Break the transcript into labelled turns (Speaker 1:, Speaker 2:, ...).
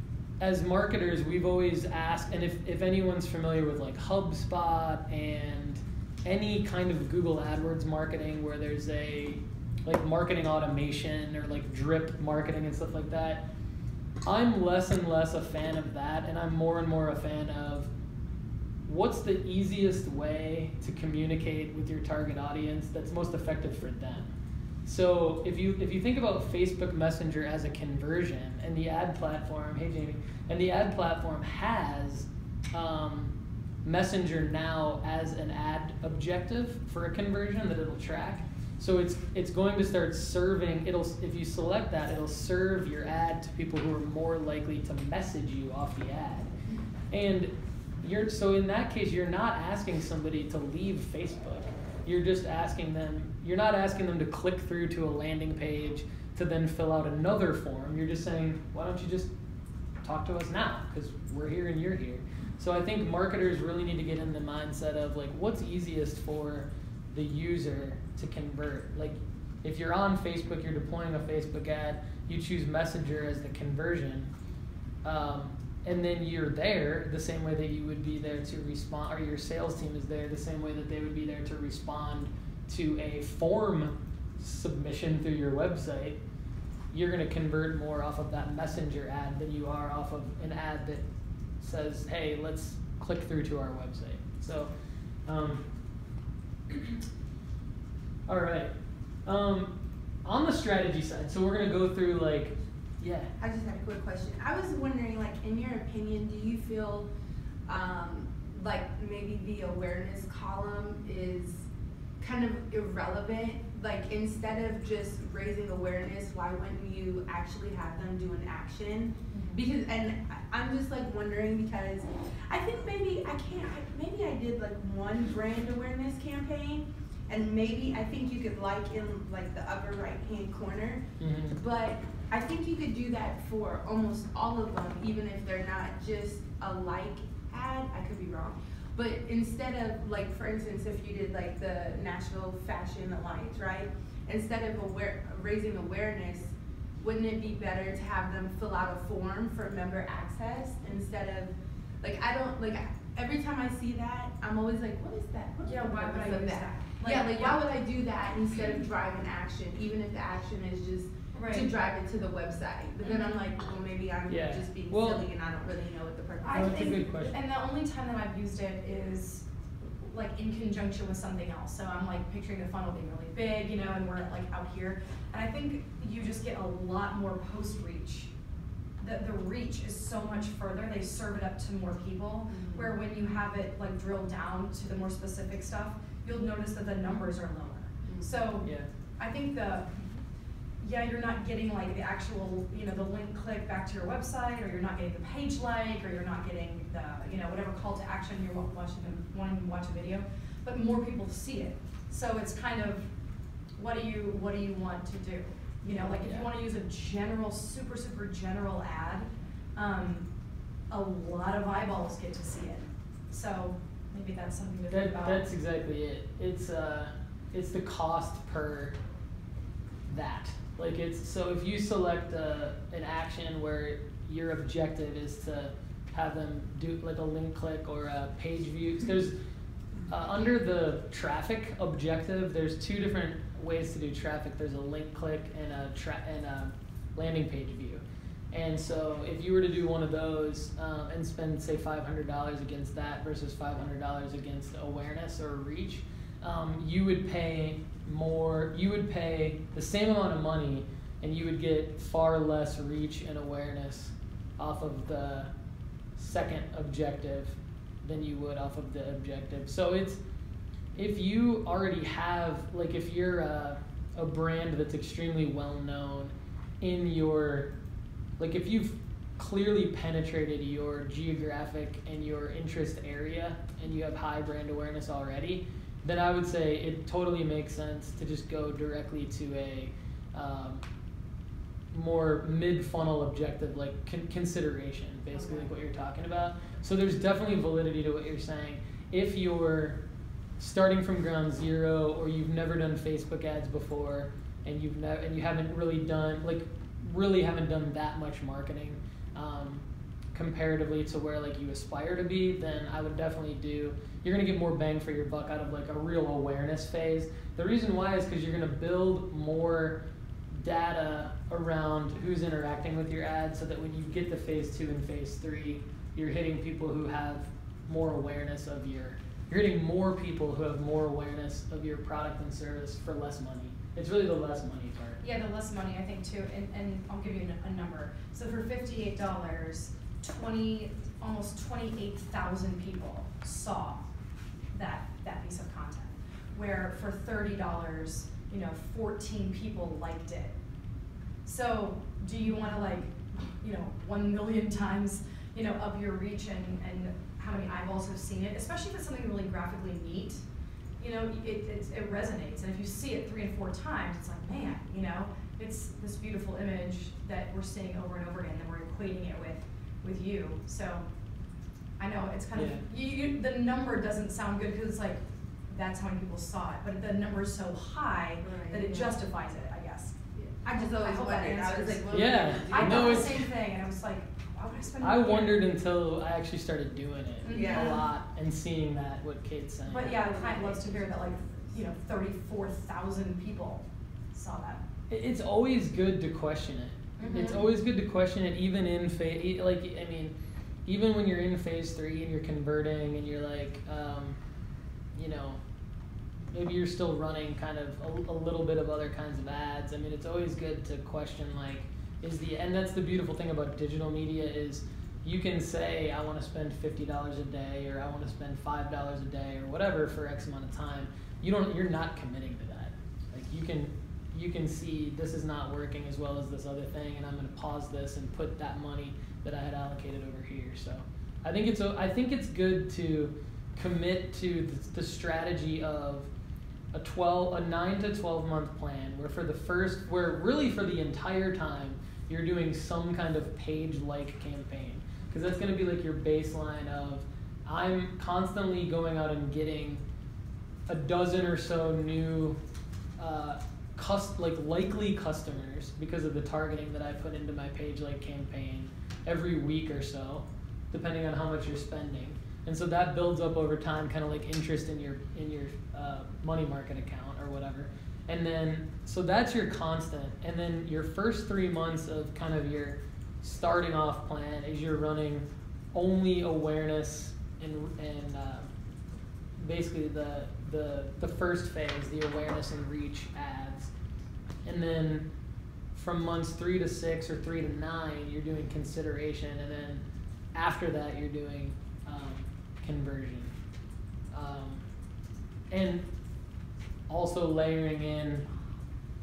Speaker 1: as marketers we've always asked and if, if anyone's familiar with like hubspot and any kind of google adwords marketing where there's a like marketing automation or like drip marketing and stuff like that i'm less and less a fan of that and i'm more and more a fan of what's the easiest way to communicate with your target audience that's most effective for them so if you if you think about Facebook Messenger as a conversion and the ad platform, hey Jamie, and the ad platform has um, Messenger now as an ad objective for a conversion that it'll track. So it's it's going to start serving. It'll if you select that, it'll serve your ad to people who are more likely to message you off the ad. And you're so in that case, you're not asking somebody to leave Facebook. You're just asking them. You're not asking them to click through to a landing page to then fill out another form. You're just saying, why don't you just talk to us now? Because we're here and you're here. So I think marketers really need to get in the mindset of like, what's easiest for the user to convert. Like, if you're on Facebook, you're deploying a Facebook ad. You choose Messenger as the conversion. Um, and then you're there the same way that you would be there to respond, or your sales team is there the same way that they would be there to respond to a form submission through your website. You're going to convert more off of that messenger ad than you are off of an ad that says, "Hey, let's click through to our website." So, um, all right. Um, on the strategy side, so we're going to go through like, yeah.
Speaker 2: I just had a quick question. I was wondering, like, in your opinion, do you feel um, like maybe the awareness column is kind of irrelevant? Like, instead of just raising awareness, why wouldn't you actually have them do an action? Because, and I'm just like wondering because I think maybe I can't, maybe I did like one brand awareness campaign. And maybe I think you could like in like the upper right hand corner.
Speaker 1: Mhm.
Speaker 2: But I think you could do that for almost all of them, even if they're not just a like ad. I could be wrong. But instead of like, for instance, if you did like the National Fashion Alliance, right? Instead of aware, raising awareness, wouldn't it be better to have them fill out a form for member access instead of, like, I don't like every time I see that, I'm always like, what is that? What's
Speaker 3: Yeah, why would I use that?
Speaker 2: yeah,
Speaker 3: Like,
Speaker 2: like
Speaker 3: yeah.
Speaker 2: why would I do that instead of driving action, even if the action is just to drive it to the website? But then I'm like, well, maybe I'm
Speaker 1: Yeah.
Speaker 2: just being
Speaker 1: Well-
Speaker 2: silly and I don't really know what the purpose
Speaker 3: I
Speaker 2: is.
Speaker 1: that's a
Speaker 3: think,
Speaker 1: good question.
Speaker 3: and the only time that I've used it is like in conjunction with something else. So I'm like picturing the funnel being really big, you know, and we're like out here. And I think you just get a lot more post reach. The, the reach is so much further. They serve it up to more people.
Speaker 2: Mhm.
Speaker 3: Where when you have it like drilled down to the more specific stuff, you'll notice that the numbers are lower.
Speaker 2: Mhm.
Speaker 3: So
Speaker 1: Yeah.
Speaker 3: I think the, yeah, you're not getting like the actual, you know, the link click back to your website, or you're not getting the page like, or you're not getting the, you know, whatever call to action you're watching, them- wanting to watch a video, but more people see it. So it's kind of, what do you, what do you want to do? You know, like if
Speaker 1: Yeah.
Speaker 3: you wanna use a general, super, super general ad, um, a lot of eyeballs get to see it. So maybe that's something to think about.
Speaker 1: that's exactly it. It's uh, it's the cost per that. Like it's so if you select uh, an action where your objective is to have them do like a link click or a page view. There's uh, under the traffic objective. There's two different ways to do traffic. There's a link click and a tra- and a landing page view. And so if you were to do one of those um, and spend say five hundred dollars against that versus five hundred dollars against awareness or reach, um, you would pay more. You would pay the same amount of money, and you would get far less reach and awareness off of the second objective than you would off of the objective. So it's if you already have like if you're a, a brand that's extremely well known in your like if you've clearly penetrated your geographic and your interest area and you have high brand awareness already, then I would say it totally makes sense to just go directly to a um, more mid funnel objective, like con- consideration, basically, like what you're talking about. So there's definitely validity to what you're saying. If you're starting from ground zero or you've never done Facebook ads before and you've never and you haven't really done like really haven't done that much marketing um, comparatively to where like you aspire to be, then I would definitely do. You're gonna get more bang for your buck out of like a real awareness phase. The reason why is because you're gonna build more data around who's interacting with your ad, so that when you get to phase two and phase three, you're hitting people who have more awareness of your. You're hitting more people who have more awareness of your product and service for less money. It's really the less money part.
Speaker 3: Yeah, the less money, I think, too, and, and I'll give you a number. So for fifty-eight dollars, twenty, almost twenty-eight thousand people saw that, that piece of content. Where for thirty dollars, you know, fourteen people liked it. So, do you wanna like, you know, one million times, you know, up your reach and, and how many eyeballs have seen it, especially if it's something really graphically neat? you know, it, it, it resonates. And if you see it three and four times, it's like, man, you know, it's this beautiful image that we're seeing over and over again, and we're equating it with, with you. So I know it's kind of, you, you, the number doesn't sound good because it's like, that's how many people saw it, but the number is so high
Speaker 2: Right,
Speaker 3: that it
Speaker 2: yeah.
Speaker 3: justifies it, I guess.
Speaker 2: I just
Speaker 3: I
Speaker 2: always
Speaker 3: hope that
Speaker 2: wondered, I was like, what
Speaker 1: Yeah.
Speaker 2: would you do?
Speaker 3: I
Speaker 1: No,
Speaker 3: thought the same thing, and I was like, why would I spend?
Speaker 1: I
Speaker 3: money here?
Speaker 1: wondered until I actually started doing it mm-hmm.
Speaker 2: Yeah.
Speaker 1: a lot and seeing that what Kate's saying.
Speaker 3: But yeah, the client loves to hear that like, you know, thirty-four thousand people saw that.
Speaker 1: It's always good to question it. It's
Speaker 3: Mhm.
Speaker 1: always good to question it, even in phase. Like I mean, even when you're in phase three and you're converting and you're like, um, you know, maybe you're still running kind of a, a little bit of other kinds of ads. I mean, it's always good to question like, is the and that's the beautiful thing about digital media is you can say I want to spend fifty dollars a day or I want to spend five dollars a day or whatever for X amount of time. You don't. You're not committing to that. Like you can you can see this is not working as well as this other thing, and I'm going to pause this and put that money that I had allocated over here. So I think it's a, I think it's good to commit to the, the strategy of a 12 a 9 to 12 month plan where for the first where really for the entire time you're doing some kind of page like campaign because that's going to be like your baseline of i'm constantly going out and getting a dozen or so new uh, cus- like likely customers because of the targeting that I put into my page like campaign every week or so, depending on how much you're spending. And so that builds up over time, kind of like interest in your in your uh, money market account or whatever. And then so that's your constant. And then your first three months of kind of your starting off plan is you're running only awareness and and uh, basically the the the first phase, the awareness and reach ads, and then from months three to six or three to nine, you're doing consideration, and then after that, you're doing um, conversion, um, and also layering in